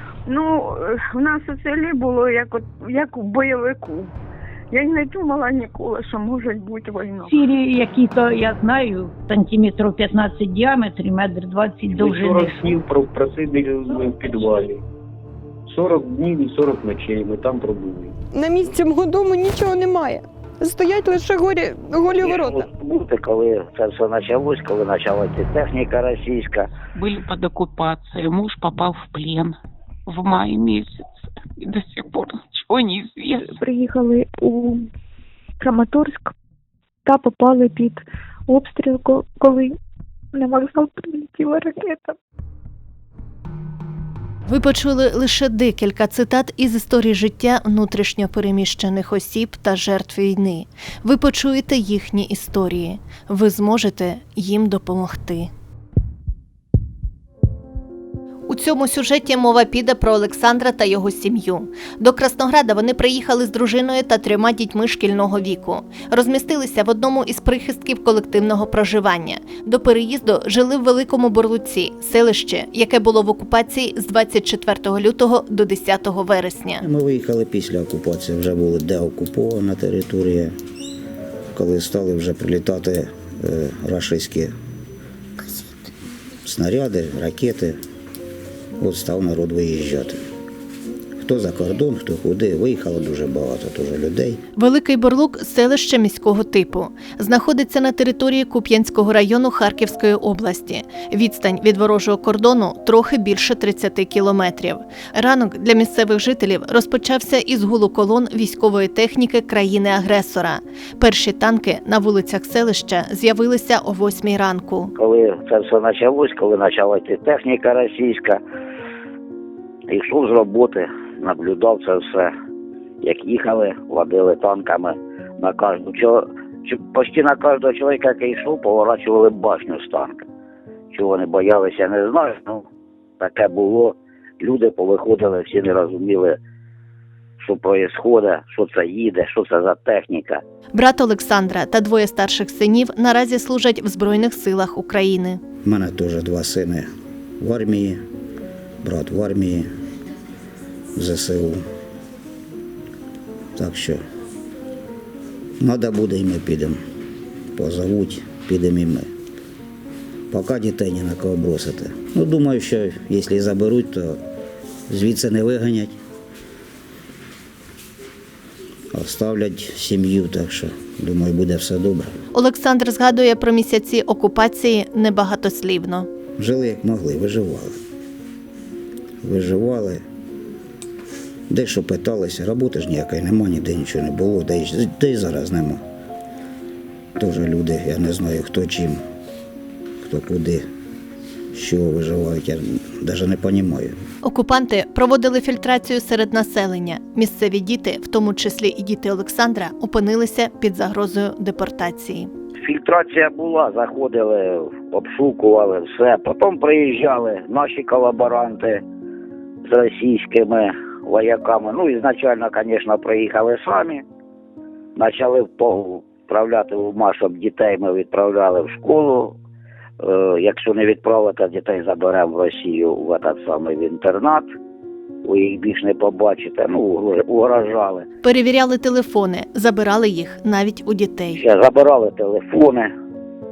Ну, е, в нас у селі було як, от, як у бойовику. Я й не думала ніколи, що може бути війна. Сірі, які то я знаю, сантиметрів 15 діаметрі, метр 20 Ми 40 довжини. днів про- просиділи в підвалі. 40 днів і 40 ночей ми там пробули. На місці мого дому нічого немає. Стоять лише голі, голі ворота. бути, коли це все почалось, коли почалася техніка російська. были под оккупацией. Муж попал в плен в мае месяце. И до сих пор ничего не известно. приїхали у Краматорськ та попали під обстріл, коли на вокзал прилетіла ракета. Ви почули лише декілька цитат із історії життя внутрішньо переміщених осіб та жертв війни. Ви почуєте їхні історії. Ви зможете їм допомогти. Цьому сюжеті мова піде про Олександра та його сім'ю. До Краснограда вони приїхали з дружиною та трьома дітьми шкільного віку. Розмістилися в одному із прихистків колективного проживання. До переїзду жили в Великому Борлуці, селище, яке було в окупації з 24 лютого до 10 вересня. Ми виїхали після окупації, вже була деокупована територія, коли стали вже прилітати е, рашистські снаряди, ракети. От став народ виїжджати. Хто за кордон, хто куди, виїхало дуже багато теж людей. Великий Борлук селище міського типу. Знаходиться на території Куп'янського району Харківської області. Відстань від ворожого кордону трохи більше 30 кілометрів. Ранок для місцевих жителів розпочався із гулу колон військової техніки країни-агресора. Перші танки на вулицях селища з'явилися о 8 ранку. Коли це все почалось, коли почалася техніка російська, йшов з роботи, наблюдав це все. Як їхали, водили танками на кожну чо, почти на кожного чоловіка, який йшов, поворачували башню з танка. Чого вони боялися, не знаю. Ну, таке було. Люди повиходили, всі не розуміли, що відбувається, що це їде, що це за техніка. Брат Олександра та двоє старших синів наразі служать в Збройних силах України. У мене теж два сини в армії, брат в армії, ЗСУ. Так що треба буде і ми підемо. Позовуть, підемо і ми. Поки дітей ні на кого бросити. Ну, думаю, що якщо заберуть, то звідси не виганять. Оставлять сім'ю, так що думаю, буде все добре. Олександр згадує про місяці окупації небагатослівно. Жили як могли, виживали. Виживали. Дещо питалися, роботи ж ніякої нема, ніде нічого не було, де й, де зараз нема. Теж люди, я не знаю, хто чим, хто куди, що виживають, я навіть не розумію. Окупанти проводили фільтрацію серед населення. Місцеві діти, в тому числі і діти Олександра, опинилися під загрозою депортації. Фільтрація була, заходили, обшукували все. Потім приїжджали наші колаборанти з російськими вояками. Ну, ізначально, звісно, приїхали самі. Почали по- вправляти в ума, щоб дітей ми відправляли в школу. Е, якщо не відправити, дітей заберемо в Росію в этот самий в інтернат. Ви їх більш не побачите. Ну, угрожали. Перевіряли телефони, забирали їх навіть у дітей. Ще забирали телефони,